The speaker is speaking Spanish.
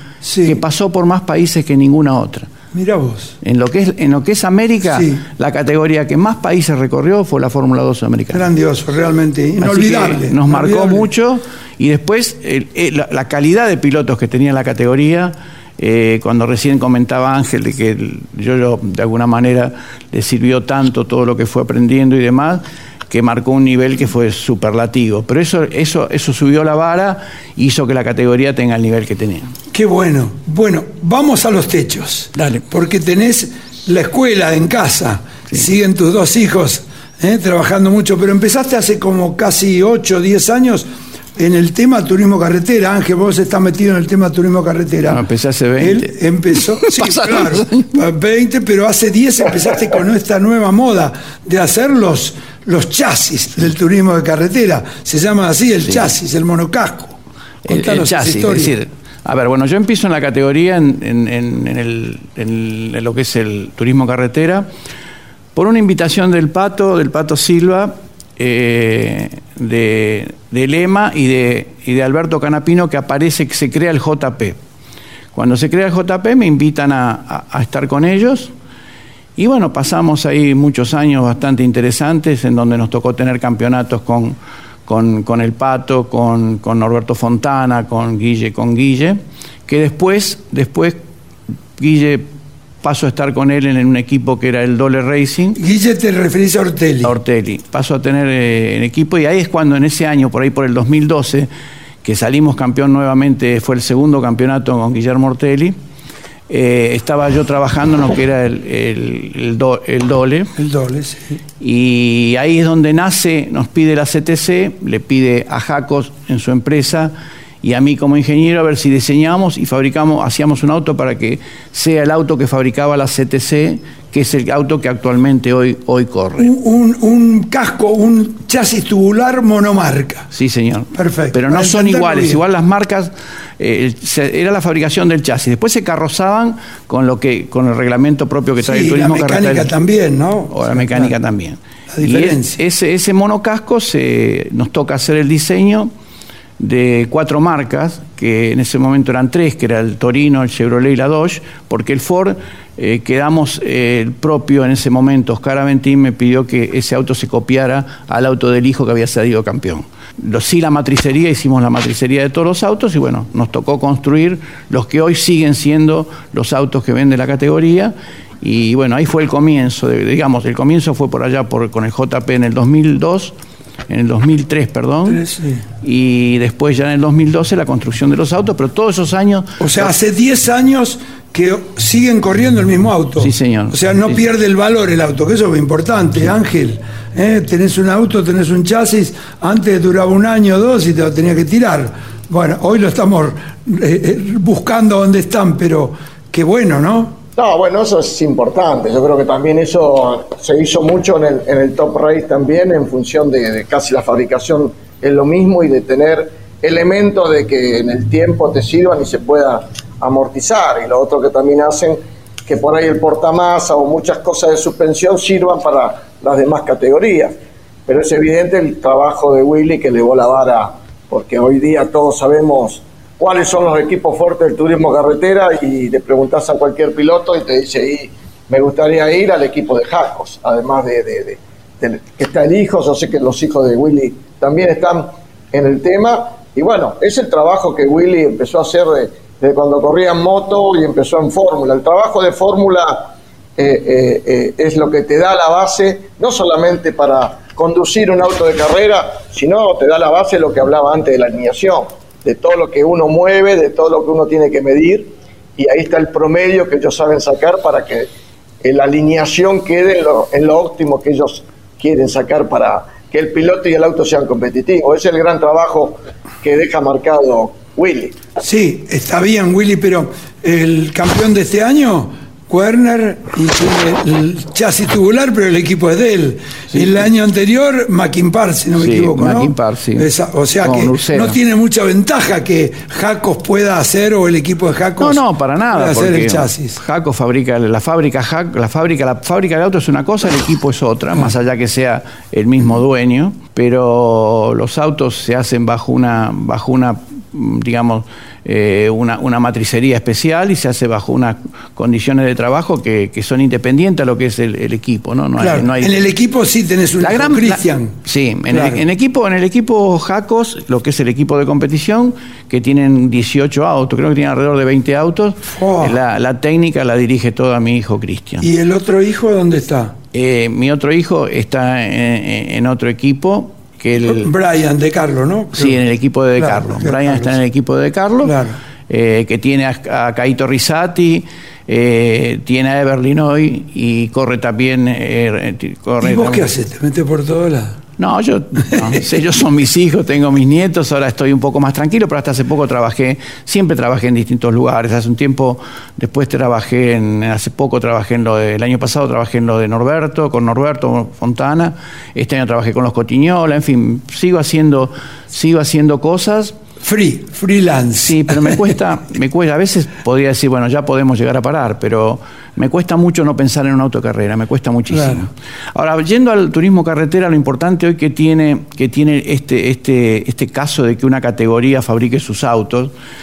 que pasó por más países que ninguna otra. Mira vos. En lo que es, en lo que es América, la categoría que más países recorrió fue la Fórmula 2 sudamericana. Grandioso, realmente inolvidable. nos marcó mucho y después la calidad de pilotos que tenía la categoría eh, cuando recién comentaba Ángel de que yo, de alguna manera le sirvió tanto todo lo que fue aprendiendo y demás, que marcó un nivel que fue superlativo. Pero eso, eso, eso subió la vara y hizo que la categoría tenga el nivel que tenía. Qué bueno. Bueno, vamos a los techos. Dale. Porque tenés la escuela en casa, siguen tus dos hijos eh, trabajando mucho, pero empezaste hace como casi 8 o 10 años en el tema turismo carretera. Ángel, vos estás metido en el tema turismo carretera. No, empecé hace 20. Él empezó, sí, claro, 20, pero hace 10 empezaste con esta nueva moda de hacer los, los chasis del turismo de carretera. Se llama así el chasis, el monocasco. El, chasis, es decir, a ver, bueno, yo empiezo en la categoría en, en, el, en lo que es el turismo carretera por una invitación del Pato, del Pato Silva, eh, de, Lema y de, y de Alberto Canapino que aparece que se crea el JP. Cuando se crea el JP me invitan a, estar con ellos y bueno, pasamos ahí muchos años bastante interesantes en donde nos tocó tener campeonatos con, con, el Pato, con, con, Norberto Fontana, con Guille, con Guille, que después, después Guille paso a estar con él en un equipo que era el Dole Racing. Guille, te referís a Ortelli. A Ortelli. Paso a tener eh, en equipo y ahí es cuando en ese año, por ahí por el 2012, que salimos campeón nuevamente, fue el segundo campeonato con Guillermo Ortelli. Eh, estaba yo trabajando en lo que era el, el, Dole. El Dole, sí. Y ahí es donde nace, nos pide la CTC, le pide a Jacos en su empresa y a mí como ingeniero a ver si diseñamos y fabricamos, hacíamos un auto para que sea el auto que fabricaba la CTC, que es el auto que actualmente hoy, hoy corre. Un, casco, un chasis tubular monomarca. Sí, señor. Perfecto. Pero no son iguales, igual las marcas, eh, era la fabricación del chasis. Después se carrozaban con lo que, con el reglamento propio que trae el turismo. La mecánica también, ¿no? O la mecánica también. La diferencia. Y ese, ese monocasco se, nos toca hacer el diseño de cuatro marcas, que en ese momento eran tres, que era el Torino, el Chevrolet y la Dodge, porque el Ford eh, quedamos eh, el propio en ese momento, Oscar Aventín me pidió que ese auto se copiara al auto del hijo que había salido campeón. Sí la matricería, hicimos la matricería de todos los autos y bueno, nos tocó construir los que hoy siguen siendo los autos que vende la categoría y bueno, ahí fue el comienzo, digamos, el comienzo fue por allá por, con el JP en el 2002 en el 2003, perdón, Sí. y después ya en el 2012 la construcción de los autos, pero todos esos años... O sea, hace 10 años que siguen corriendo el mismo auto. Sí, señor. O sea, no Sí. pierde el valor el auto, que eso es importante, Ángel. ¿Eh? Tenés un auto, tenés un chasis, antes duraba un año o dos y te lo tenía que tirar. Bueno, hoy lo estamos eh, eh, buscando dónde están, pero qué bueno, ¿no? No, bueno, eso es importante. Yo creo que también eso se hizo mucho en el, en el Top Race también, en función de, casi la fabricación es lo mismo y de tener elementos de que en el tiempo te sirvan y se pueda amortizar. Y lo otro que también hacen, que por ahí el portamasa o muchas cosas de suspensión sirvan para las demás categorías. Pero es evidente el trabajo de Willy que elevó la vara, porque hoy día todos sabemos cuáles son los equipos fuertes del turismo carretera y le preguntas a cualquier piloto y te dice, me gustaría ir al equipo de Jacos, además de, de- de- que está el hijo, yo sé que los hijos de Willy también están en el tema, y bueno, es el trabajo que Willy empezó a hacer de, de cuando corría en moto y empezó en fórmula. El trabajo de fórmula eh, eh, eh, es lo que te da la base, no solamente para conducir un auto de carrera, sino te da la base lo que hablaba antes de la alineación, de todo lo que uno mueve, de todo lo que uno tiene que medir, y ahí está el promedio que ellos saben sacar para que eh, la alineación quede en lo, óptimo que ellos quieren sacar para que el piloto y el auto sean competitivos. Es el gran trabajo que deja marcado Willy. Sí, está bien, Willy, pero el campeón de este año, Werner, y tiene el chasis tubular, pero el equipo es de él. el año anterior, Mackinpar, si no me Sí, equivoco. ¿no? Mackinpar, sí. Esa- o sea que no tiene mucha ventaja que Jacos pueda hacer o el equipo de No, Jacos no, para nada. hacer el chasis. Jaco fabrica, la fábrica, la fábrica, la fábrica de autos es una cosa, el equipo es otra, más allá que sea el mismo dueño, pero los autos se hacen bajo una, bajo una, digamos, eh, una, una matricería especial y se hace bajo unas condiciones de trabajo que, que son independientes a lo que es el, el equipo, ¿no? No hay- no hay- En el equipo sí tenés un gran Cristian. sí, en, Claro. el, en equipo, en el equipo Jacos, lo que es el equipo de competición, que tienen 18 autos, creo que tienen alrededor de 20 autos. Oh. La, la técnica la dirige toda mi hijo Cristian. ¿Y el otro hijo dónde está? Eh, mi otro hijo está en, en otro equipo que el, Brian, de Carlos, ¿no? sí, en el equipo de De Claro, Carlo. de Brian está en el equipo de Carlo, Claro. eh, que tiene a, a Caito Risati, eh, tiene a Eberlin hoy y corre también. eh, eh, corre ¿Y vos también- qué haces? ¿Te metes por todos lados? No, yo, no, ellos son mis hijos, tengo mis nietos, ahora estoy un poco más tranquilo, pero hasta hace poco trabajé, siempre trabajé en distintos lugares. Hace un tiempo, después trabajé en, hace poco trabajé en lo de, el año pasado trabajé en lo de Norberto, con Norberto Fontana, este año trabajé con los Cotiñola, en fin, sigo haciendo, sigo haciendo cosas. Free, freelance. Sí, pero me cuesta, me cuesta, a veces podría decir, bueno, ya podemos llegar a parar, pero me cuesta mucho no pensar en una autocarrera, me cuesta muchísimo. Claro. Ahora, yendo al turismo carretera, lo importante hoy que tiene, que tiene este, este, este caso de que una categoría fabrique sus autos,